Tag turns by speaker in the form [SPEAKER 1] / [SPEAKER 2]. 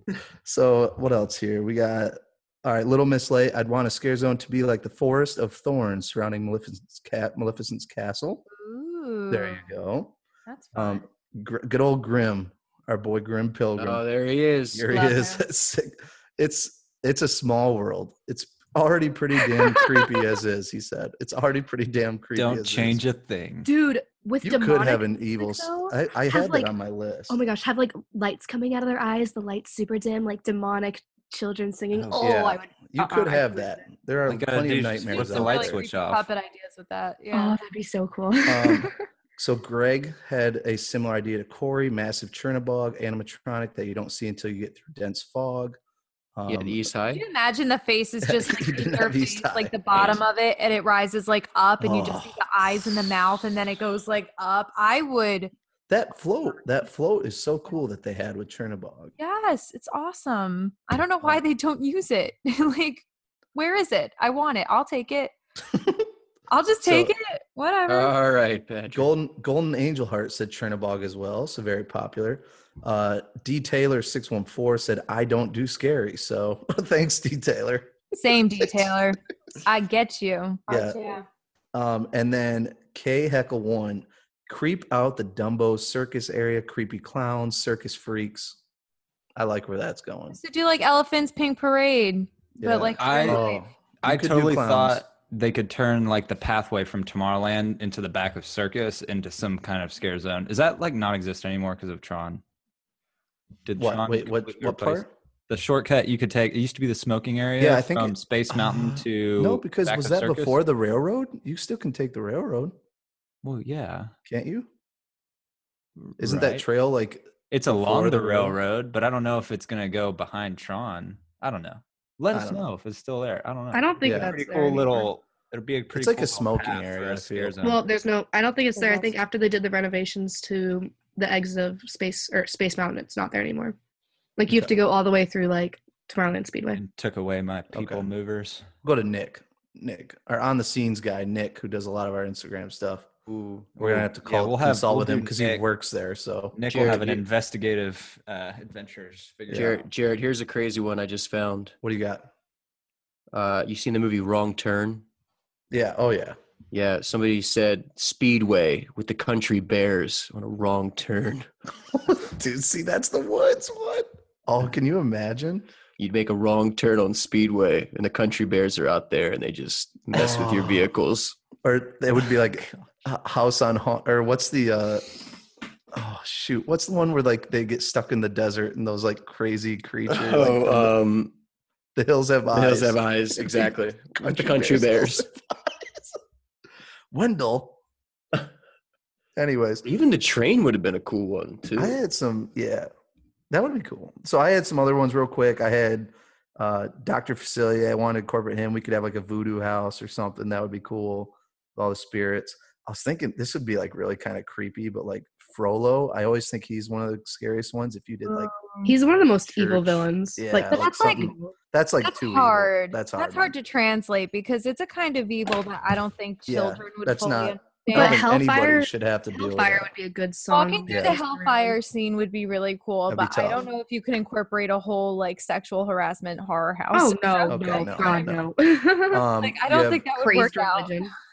[SPEAKER 1] so what else here? We got all right, Little Miss Lay. I'd want a scare zone to be like the forest of thorns surrounding Maleficent's cat, Maleficent's castle.
[SPEAKER 2] Ooh,
[SPEAKER 1] There you go.
[SPEAKER 2] That's fun.
[SPEAKER 1] Um, gr- good old Grim, our boy Grim Pilgrim.
[SPEAKER 3] Oh, there he is.
[SPEAKER 1] Here he
[SPEAKER 2] Love
[SPEAKER 1] is.
[SPEAKER 2] him.
[SPEAKER 1] Sick. It's it's a small world. It's already pretty damn creepy as is. He said it's already pretty damn creepy.
[SPEAKER 4] Don't
[SPEAKER 1] as
[SPEAKER 4] change
[SPEAKER 1] is.
[SPEAKER 4] a thing.
[SPEAKER 5] Dude, with
[SPEAKER 1] You
[SPEAKER 5] demonic.
[SPEAKER 1] could have an evil. s-
[SPEAKER 5] though,
[SPEAKER 1] I, I
[SPEAKER 5] have,
[SPEAKER 1] had
[SPEAKER 5] like-
[SPEAKER 1] that on my list.
[SPEAKER 5] oh my gosh, have like lights coming out of their eyes, the lights super dim, like demonic children singing.
[SPEAKER 4] Oh,
[SPEAKER 5] Oh,
[SPEAKER 1] yeah.
[SPEAKER 5] I would.
[SPEAKER 1] you could
[SPEAKER 5] uh-uh, I
[SPEAKER 1] have
[SPEAKER 5] would-
[SPEAKER 1] that. There are
[SPEAKER 4] Like, uh,
[SPEAKER 1] plenty
[SPEAKER 4] dude,
[SPEAKER 1] of
[SPEAKER 4] just
[SPEAKER 1] nightmares.
[SPEAKER 4] flip the
[SPEAKER 1] out
[SPEAKER 4] light
[SPEAKER 1] there.
[SPEAKER 4] switch
[SPEAKER 2] creepy
[SPEAKER 4] off.
[SPEAKER 2] Puppet ideas with that.
[SPEAKER 5] Oh,
[SPEAKER 2] Yeah.
[SPEAKER 5] that'd be so cool.
[SPEAKER 1] Um, So Greg had a similar idea to Corey: massive Chernobog animatronic that you don't see until you get through dense fog. Um,
[SPEAKER 3] yeah, the East
[SPEAKER 2] Can
[SPEAKER 3] High.
[SPEAKER 2] you imagine the face is just
[SPEAKER 1] You
[SPEAKER 2] like
[SPEAKER 1] did
[SPEAKER 2] their
[SPEAKER 1] not use
[SPEAKER 2] face,
[SPEAKER 1] that.
[SPEAKER 2] like the bottom of it, and it rises like up, and you just see
[SPEAKER 1] Oh.
[SPEAKER 2] the eyes and the mouth, and then it goes like up. I would.
[SPEAKER 1] that float, that float is so cool that they had with Chernobog.
[SPEAKER 2] Yes, it's awesome. I don't know why they don't use it. like, where is it? I want it. I'll take it. I'll just
[SPEAKER 1] So-
[SPEAKER 2] take it. Whatever.
[SPEAKER 4] Uh-huh.
[SPEAKER 3] All right, Patrick.
[SPEAKER 1] Golden Golden Angel Heart said Chernobog as well, so very popular. Uh, D Taylor six one four said I don't do scary, so thanks D Taylor.
[SPEAKER 2] Same detailer. I get you.
[SPEAKER 1] Yeah. Um, and then K Heckle one, creep out the Dumbo circus area, creepy clowns, circus freaks. I like where that's going.
[SPEAKER 2] So do like elephants pink parade,
[SPEAKER 1] Yeah.
[SPEAKER 2] but like
[SPEAKER 4] I-
[SPEAKER 2] for-
[SPEAKER 1] Oh,
[SPEAKER 4] I
[SPEAKER 1] could do
[SPEAKER 4] totally
[SPEAKER 1] clowns.
[SPEAKER 4] thought they could turn like the pathway from Tomorrowland into the back of Circus into some kind of scare zone. Is that like not exist anymore because of Tron? Did
[SPEAKER 1] what?
[SPEAKER 4] Tron
[SPEAKER 1] Wait, what?
[SPEAKER 4] completely
[SPEAKER 1] What
[SPEAKER 4] replace-
[SPEAKER 1] part?
[SPEAKER 4] The shortcut you could take. It used to be the smoking area.
[SPEAKER 1] Yeah, I think
[SPEAKER 4] from
[SPEAKER 1] it-
[SPEAKER 4] Space Mountain
[SPEAKER 1] uh,
[SPEAKER 4] to
[SPEAKER 1] No, because
[SPEAKER 4] back
[SPEAKER 1] was
[SPEAKER 4] of
[SPEAKER 1] that
[SPEAKER 4] Circus.
[SPEAKER 1] before the railroad? You still can take the railroad,
[SPEAKER 4] Well, yeah.
[SPEAKER 1] can't you? Isn't that
[SPEAKER 4] right.
[SPEAKER 1] trail like?
[SPEAKER 4] It's
[SPEAKER 1] before
[SPEAKER 4] along the
[SPEAKER 1] the rail-
[SPEAKER 4] railroad, but I don't know if it's gonna go behind Tron. I don't know. Let
[SPEAKER 1] I
[SPEAKER 4] us
[SPEAKER 1] don't
[SPEAKER 4] know. if it's still there. I don't know.
[SPEAKER 5] I don't think
[SPEAKER 1] Yeah.
[SPEAKER 5] that's
[SPEAKER 4] pretty
[SPEAKER 5] there
[SPEAKER 4] cool
[SPEAKER 5] anymore.
[SPEAKER 4] little. It'd be a pretty.
[SPEAKER 1] like a
[SPEAKER 4] cool little
[SPEAKER 1] smoking
[SPEAKER 4] path for
[SPEAKER 1] area,
[SPEAKER 4] a
[SPEAKER 1] I
[SPEAKER 4] scare
[SPEAKER 1] feel.
[SPEAKER 4] zone.
[SPEAKER 5] Well, there's no. I don't think it's
[SPEAKER 6] There's
[SPEAKER 5] there. I
[SPEAKER 6] not-
[SPEAKER 5] think after they did the renovations to the exit of Space or Space Mountain, it's not there anymore. Like you have
[SPEAKER 1] Okay.
[SPEAKER 5] to go all the way through like Tomorrowland Speedway.
[SPEAKER 4] and took away my people
[SPEAKER 1] Okay.
[SPEAKER 4] movers.
[SPEAKER 1] Go to Nick, Nick, our on the scenes guy, Nick, who does a lot of our Instagram stuff.
[SPEAKER 3] Ooh.
[SPEAKER 1] We're gonna
[SPEAKER 4] Ooh.
[SPEAKER 1] have to
[SPEAKER 4] Yeah,
[SPEAKER 1] call
[SPEAKER 4] we'll have-
[SPEAKER 1] consult
[SPEAKER 4] we'll
[SPEAKER 1] with him
[SPEAKER 4] do
[SPEAKER 1] because he
[SPEAKER 4] Nick.
[SPEAKER 1] works there. So
[SPEAKER 4] Nick
[SPEAKER 3] Jared,
[SPEAKER 4] will have an
[SPEAKER 3] you-
[SPEAKER 4] investigative uh, adventures. Figure it
[SPEAKER 3] Jared, Jared, here's a crazy one I just found.
[SPEAKER 1] what do you got?
[SPEAKER 3] Uh, you seen the movie Wrong Turn?
[SPEAKER 1] Yeah. Oh yeah.
[SPEAKER 3] Yeah, somebody said Speedway with the country bears on a wrong turn.
[SPEAKER 1] Dude, see, that's the woods. What? Oh, can you imagine?
[SPEAKER 3] You'd make a wrong turn on Speedway, and the country bears are out there, and they just mess with your
[SPEAKER 1] Oh.
[SPEAKER 3] vehicles.
[SPEAKER 1] Or it would
[SPEAKER 4] Oh,
[SPEAKER 1] be like h- House on Haunt. Or what's the? uh Oh shoot, what's the one where like they get stuck in the desert and those like crazy creatures? like, from the-
[SPEAKER 4] uh,
[SPEAKER 3] Oh, um,
[SPEAKER 1] the hills have eyes.
[SPEAKER 3] the hills have eyes. Exactly. With the country bears.
[SPEAKER 1] Wendell. Anyways,
[SPEAKER 3] Even the train would have been a cool one too.
[SPEAKER 1] I had some, yeah, that would be cool. So I had some other ones real quick. I had uh, Dr. Facilia. I wanted corporate him. We could have like a voodoo house or something. That would be cool. With all the spirits. I was thinking this would be like really kind of creepy, but like Frollo, I always think he's one of the scariest ones. If you did like,
[SPEAKER 5] He's one of the most evil
[SPEAKER 1] Church.
[SPEAKER 5] villains.
[SPEAKER 1] Yeah,
[SPEAKER 5] like
[SPEAKER 2] But
[SPEAKER 1] like
[SPEAKER 2] that's like
[SPEAKER 1] something- that's like
[SPEAKER 2] that's
[SPEAKER 1] too evil.
[SPEAKER 2] hard.
[SPEAKER 1] That's hard.
[SPEAKER 2] to translate because it's a kind of evil that I don't think
[SPEAKER 1] Yeah,
[SPEAKER 2] children would
[SPEAKER 1] that's
[SPEAKER 2] fully
[SPEAKER 1] not-
[SPEAKER 2] understand.
[SPEAKER 1] I don't
[SPEAKER 5] But
[SPEAKER 1] think
[SPEAKER 5] Hellfire-
[SPEAKER 1] anybody should have to deal with
[SPEAKER 5] Hellfire
[SPEAKER 1] that.
[SPEAKER 5] would be a good song.
[SPEAKER 2] Walking through
[SPEAKER 1] Yeah.
[SPEAKER 2] the Hellfire scene would be really cool,
[SPEAKER 1] That'd be
[SPEAKER 2] but I
[SPEAKER 1] tough.
[SPEAKER 2] don't know if you could incorporate a whole like sexual harassment horror house.
[SPEAKER 5] Oh no,
[SPEAKER 1] Okay,
[SPEAKER 5] no,
[SPEAKER 1] no,
[SPEAKER 5] God,
[SPEAKER 1] no.
[SPEAKER 5] no.
[SPEAKER 1] Um,
[SPEAKER 2] like I
[SPEAKER 1] you
[SPEAKER 2] don't
[SPEAKER 1] have-
[SPEAKER 2] think that would
[SPEAKER 5] Crazed
[SPEAKER 2] work out.
[SPEAKER 5] religion.